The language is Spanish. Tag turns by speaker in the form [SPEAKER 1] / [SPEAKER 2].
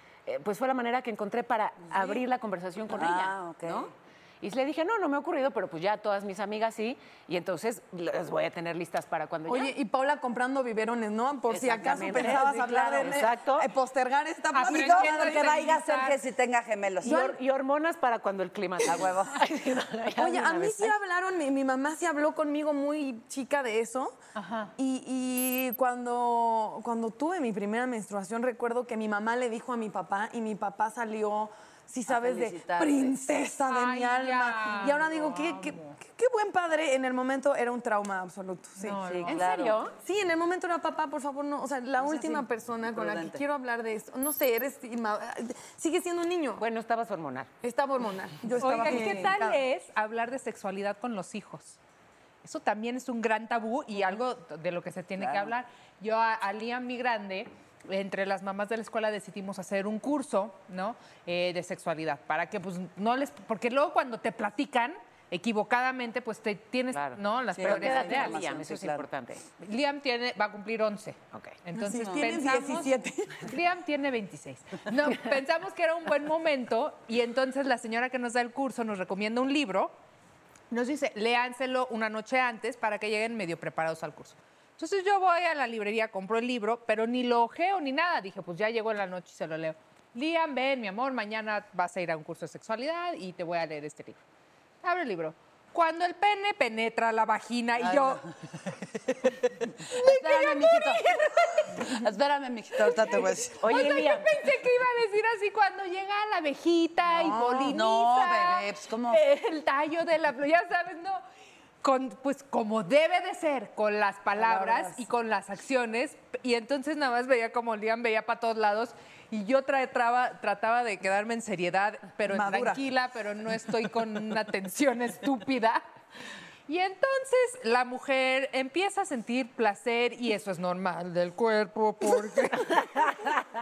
[SPEAKER 1] eh, pues fue la manera que encontré para abrir la conversación con
[SPEAKER 2] Ah,
[SPEAKER 1] ella,
[SPEAKER 2] ok.
[SPEAKER 1] ¿no? Y le dije, no, no me ha ocurrido, pero pues ya todas mis amigas sí, y entonces las voy a tener listas para cuando
[SPEAKER 3] Oye,
[SPEAKER 1] ya.
[SPEAKER 3] y Paula comprando biberones, ¿no? Por si acaso
[SPEAKER 1] Exactamente.
[SPEAKER 3] pensabas
[SPEAKER 1] Sí,
[SPEAKER 3] hablar
[SPEAKER 1] claro.
[SPEAKER 3] de
[SPEAKER 1] Exacto.
[SPEAKER 3] eh, postergar esta
[SPEAKER 1] Ah,
[SPEAKER 2] Y
[SPEAKER 4] Aprendiendo
[SPEAKER 3] plática.
[SPEAKER 2] dos, que vaya a ser que si tenga gemelos.
[SPEAKER 1] Y, hor- y hormonas para cuando el clima está huevo.
[SPEAKER 3] Oye, a mí sí hablaron, mi, mi mamá sí habló conmigo muy chica de eso. Y, y cuando, cuando tuve mi primera menstruación, recuerdo que mi mamá le dijo a mi papá y mi papá salió, si sabes, de
[SPEAKER 2] felicitarte.
[SPEAKER 3] princesa de
[SPEAKER 4] Ay,
[SPEAKER 3] mi alma.
[SPEAKER 4] ya,
[SPEAKER 3] y ahora
[SPEAKER 4] lo
[SPEAKER 3] digo, qué, qué,
[SPEAKER 4] amo.
[SPEAKER 3] qué- qué buen padre. En el momento era un trauma absoluto. Sí.
[SPEAKER 4] No,
[SPEAKER 2] Sí,
[SPEAKER 4] no.
[SPEAKER 1] ¿En
[SPEAKER 2] claro.
[SPEAKER 1] serio?
[SPEAKER 3] Sí, en el momento era papá, por favor, no. O sea, la
[SPEAKER 2] O sea,
[SPEAKER 3] última
[SPEAKER 2] sí,
[SPEAKER 3] persona con la que
[SPEAKER 2] prudente.
[SPEAKER 3] quiero hablar de esto. No sé, eres. inma- Sigue siendo un niño.
[SPEAKER 1] Bueno, estabas hormonal.
[SPEAKER 3] Estaba hormonal. Yo estaba
[SPEAKER 4] Oigan, ¿qué tal
[SPEAKER 3] medicada.
[SPEAKER 4] es hablar de sexualidad con los hijos? Eso también es un gran tabú y algo de lo que se tiene que hablar. Yo a, a Liam, mi grande, entre las mamás de la escuela decidimos hacer un curso, ¿no? Eh, de sexualidad, para que pues no les... Porque luego cuando te platican, equivocadamente, pues te tienes,
[SPEAKER 1] Claro.
[SPEAKER 4] ¿no? Las
[SPEAKER 2] Sí,
[SPEAKER 1] ¿Qué
[SPEAKER 2] Pero
[SPEAKER 4] prioridades
[SPEAKER 1] edad
[SPEAKER 2] esa
[SPEAKER 1] tiene
[SPEAKER 2] información,
[SPEAKER 1] Liam? Eso es
[SPEAKER 2] sí, claro.
[SPEAKER 1] importante.
[SPEAKER 4] Liam tiene, va a cumplir 11.
[SPEAKER 1] Ok.
[SPEAKER 4] Entonces,
[SPEAKER 3] Sí, tienen
[SPEAKER 4] pensamos,
[SPEAKER 3] 17.
[SPEAKER 4] Liam tiene 26. No, pensamos que era un buen momento y entonces la señora que nos da el curso nos recomienda un libro, nos dice, léanselo una noche antes para que lleguen medio preparados al curso. Entonces yo voy a la librería, compro el libro, pero ni lo ojeo ni nada. Dije, pues ya llegó en la noche y se lo leo. Liam, ven, mi amor, mañana vas a ir a un curso de sexualidad y te voy a leer este libro. Abre el libro. Cuando el pene penetra la vagina y yo...
[SPEAKER 2] Espérame, mijito. Espérame, mijito, ahorita te voy a decir.
[SPEAKER 4] o sea,
[SPEAKER 1] Oye, Liam,
[SPEAKER 4] yo pensé que iba a decir así cuando llega la abejita y
[SPEAKER 2] No,
[SPEAKER 4] poliniza.
[SPEAKER 2] no, bebé, pues, ¿cómo?
[SPEAKER 4] El tallo de la flor, ya sabes, no. Con, pues como debe de ser, con las palabras,
[SPEAKER 2] Palabras.
[SPEAKER 4] y con las acciones. Y entonces nada más veía como Liam veía para todos lados y yo tra- traba- trataba de quedarme en seriedad, pero
[SPEAKER 2] Madura.
[SPEAKER 4] tranquila, pero no estoy con una tensión estúpida. Y entonces la mujer empieza a sentir placer y eso es normal del cuerpo porque...